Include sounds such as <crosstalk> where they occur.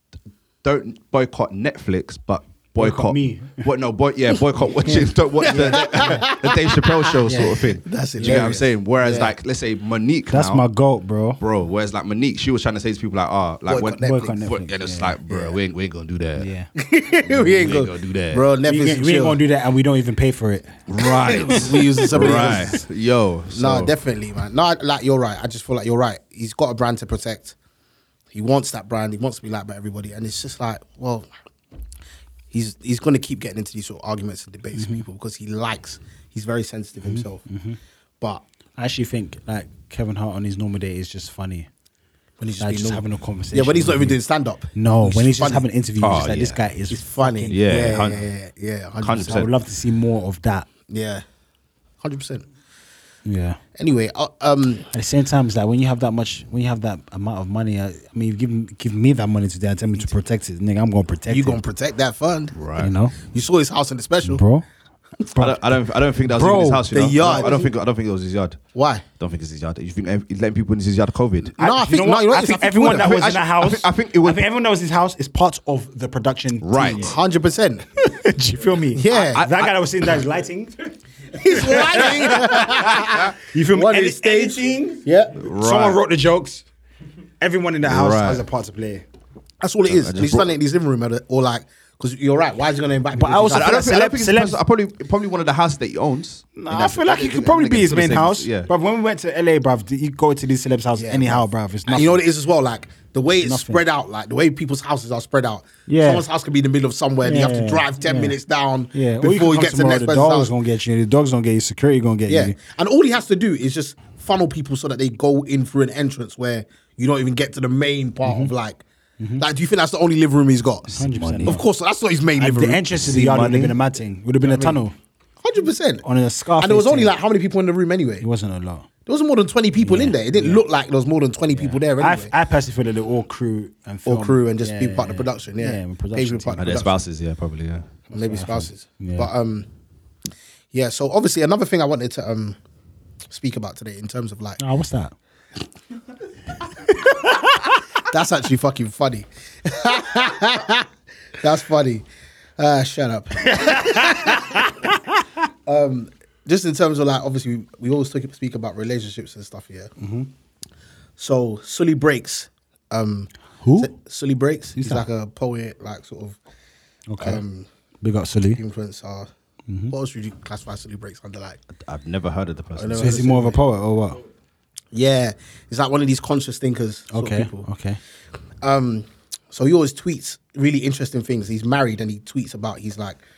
don't boycott Netflix, but boycott, me. <laughs> What no, boy, yeah, boycott watching. Don't watch the, <laughs> the Dave Chappelle show sort of thing. That's Do you know what I'm hilarious. saying? Whereas Yeah. like let's say Monique, That's now- my goat, bro. Bro, whereas like Monique, she was trying to say to people like, ah, like Boycott when, Netflix. boycott Netflix, and it's yeah. like, bro, we ain't, we ain't gonna do that. Yeah. <laughs> we ain't We ain't gonna gonna do that. bro. we, Netflix, ain't, we ain't gonna do that, and we don't even pay for it. <laughs> <laughs> Right. We using somebody else's. right. Yo. No, so- definitely, man. No, I- like you're right. I just feel like you're right. He's got a brand to protect. He wants that brand. He wants to be liked by everybody, and it's just like, well, he's he's going to keep getting into these sort of arguments and debates Mm-hmm. with people because he likes. He's very sensitive himself, but I actually think like Kevin Hart on his normal day is just funny. when he's just, Like, being just normal- having a conversation Yeah, when he's not with you. even doing stand up. No, when he's just having an interview, you're Oh, just like this guy yeah. is. He's funny. Yeah, yeah, hun- yeah, yeah, yeah, hundred hundred I would percent. percent. love to see more of that. Yeah, hundred percent. Yeah. Anyway, uh, um, At the same time, it's like when you have that much, when you have that amount of money. I, I mean, you give give me that money today and tell me to protect it, nigga. I'm gonna protect you it. gonna protect that fund, Right. You know, You saw his house in the special, bro. I don't, I don't. I don't think that was Bro, even his house. You the know? yard. I don't think. I don't think it was his yard. Why? don't think it's his yard. You think ev- he's letting people in his yard? COVID. No, I, You think know what? no, you're right. I think everyone that I was think- in that I house. think- I think it was- everyone that was in his house is part of the production. Right. hundred <laughs> percent. team. Do you feel me? Yeah. I- that guy that was sitting there is <laughs> lighting. He's lying. You feel me? What Edit- is staged? editing. <laughs> yeah, Someone wrote the jokes. Everyone in the house Right. has a part to play. that's all it is. I And just he's brought- standing in his living room or, the- or like Because you're right. Why is he going to invite? But I also- I, people? don't think, I celeb- don't think it's celebs- personal. I probably probably one of the house that he owns. Nah, And I that's- feel like it could think probably it's be his the main same- house. Yeah. But when we went to LA, bruv, you go to these celebs' houses Yeah, anyhow, bruv. It's And nothing. you know what it is as well? Like the way it's Nothing. spread out, like the way people's houses are spread out. Yeah. Someone's house could be in the middle of somewhere. and you have Yeah, to drive 10 yeah. minutes down yeah, or you before can you come get to the tomorrow, next the person's dog's house. gonna get you. The dog's gonna get you. Security gonna get Yeah. you. And all he has to do is just funnel people so that they go in through an entrance where you don't even get to the main part of like. Mm-hmm. Like, do you think that's the only living room he's got? 100%. Of course, that's not his main Like, living the room. entrance to the yard would have been a mad thing. Would have been a tunnel. Hundred percent On a scarf and there was thing. only like how many people in the room anyway? It There wasn't a lot. wasn't more than twenty people in there. It didn't look like there was more than twenty people there I, anyway. I personally feel that the all crew and or film- crew and just Yeah, be yeah, part of yeah. the production. Yeah, yeah and Maybe production. be part team. of And the their production. spouses, yeah, probably, yeah. maybe spouses. Yeah. But um, yeah. So obviously, another thing I wanted to um speak about today in terms of like Ah, what's that? that's actually fucking funny. <laughs> that's funny. Uh, shut up. <laughs> um, just in terms of like, obviously, we, we always talk, speak about relationships and stuff here. Mm-hmm. So Sully breaks. Um, Who? S- Sully breaks. He's that? like a poet, like sort of Okay. Big up Sully. influencer. Mm-hmm. What else would you classify Sully breaks under? Like, I've never heard of the person. So is he more of a poet or what? yeah, he's like one of these conscious thinkers. Sort Of Okay. people. Okay. um so he always tweets really interesting things he's married and he tweets about his like